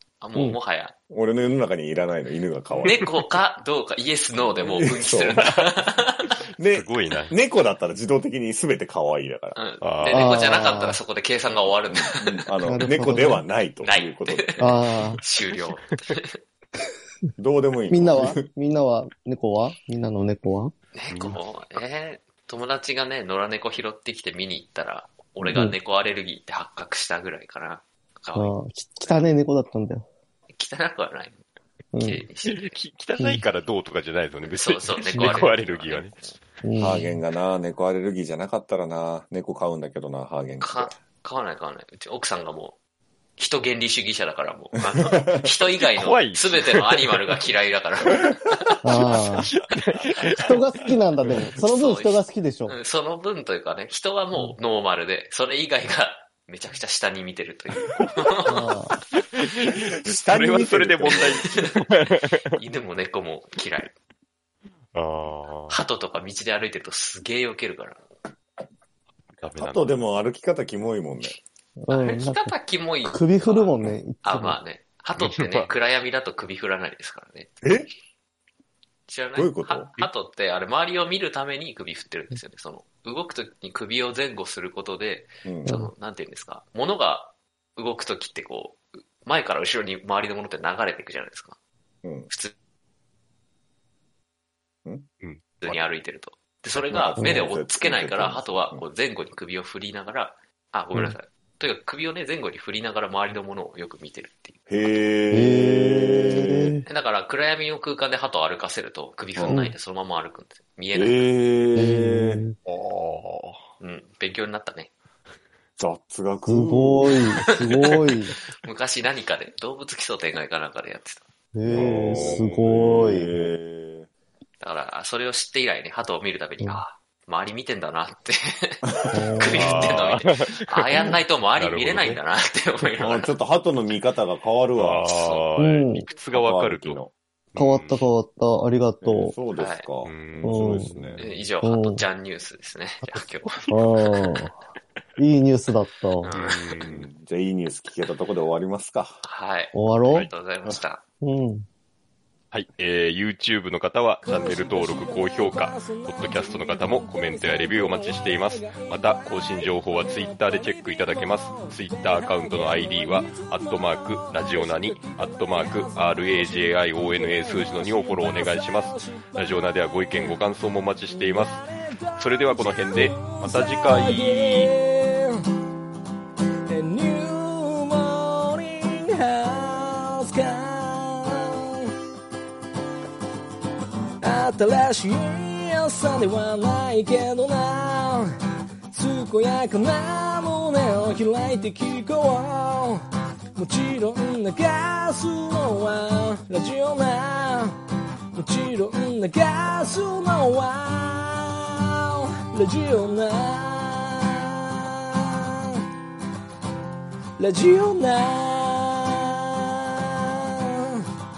あ、もう、うんもはや。俺の世の中にいらないの、犬が可愛い。猫かどうか、イエス、ノーでもう分岐するんだ。すで、ごいな。猫だったら自動的に全て可愛いだから。うんあーで、猫じゃなかったらそこで計算が終わるんだ。あの、なるほどね猫ではないとないいうことで。ああ。終了。どうでもいいの。みんなはみんなは猫はみんなの猫は猫も、えー友達がね、野良猫拾ってきて見に行ったら、俺が猫アレルギーって発覚したぐらいかな。あ可あ愛い。ー、き汚ねえ猫だったんだよ。汚くはない。う綺麗ん。にしてる。き汚いからどうとかじゃないですよね、別そに。うそう、 猫アレルギーはね。うんハーゲンがな、猫アレルギーじゃなかったらな、猫飼うんだけどな、ハーゲンって。か、買わない買わない。うち奥さんがもう、人原理主義者だからもう、あ の、人以外怖のい全てのアニマルが嫌いだから、ああ。人が好きなんだ、でも。その分人が好きでしょ。うんその分というかね、人はもうノーマルで、それ以外がめちゃくちゃ下に見てるという。ああそれはそれで問題。犬も猫も嫌い。 ああ。鳩とか道で歩いてるとすげえ避けるから。ダメなんあだとでも歩き方キモいもんね。うん歩き方キモい。首振るもんね。いつもあ、まあね。鳩ってね、暗闇だと首振らないですからね。え知らないどういうことは鳩って、あれ、周りを見るために首振ってるんですよね。その、動くときに首を前後することで、うん。その、なんていうんですか、物が動くときってこう、前から後ろに周りのものって流れていくじゃないですか。うん普通。んに歩いてると。で、それが目で追っつけないから、あとはこう前後に首を振りながら、あ、ごめんなさい。とにかく首をね、前後に振りながら周りのものをよく見てるっていう。へー。へだから暗闇の空間で鳩を歩かせると首振んないでそのまま歩くんですよ。見えない。えへー。ー。ああ。うん。勉強になったね。雑学。すごい、すごい。昔何かで、動物基礎展開かなんかでやってた。えー、すごへい。ーだから、それを知って以来ね、鳩を見るたびに、うんあー周り見てんだなって、 首振ってんのあ見て、ああやんないと周り見れないんだなって思いながあら。ちょっと鳩の見方が変わるわ。あうんー、理屈がわかる鳩歩きと。の。変わった変わった。ありがえーとそうですか。うんうん面白いですえーね。以上、うんハトちゃんニュースですね。じゃあ今日う。うん。いいニュースだった。終は。うんじゃあ、いいニュース聞けたところで終わりますか。はい。わあろりがとうございました。ううん。はい、えー、YouTube の方はチャンネル登録、高評価、Podcast の方もコメントやレビューお待ちしています。また、更新情報は Twitter でチェックいただけます。Twitter アカウントの ID は、アットマーク、ラジオナに、アットマーク、RAJIONA 数字の2をフォローお願いします。ラジオナではご意見、ご感想もお待ちしています。それではこの辺で、また次回。 A new morning has come 新しい朝ではないけどな健やかな胸を開いて聞こうもちろん流すのはラジオなもちろん流すのはラジオなラジオな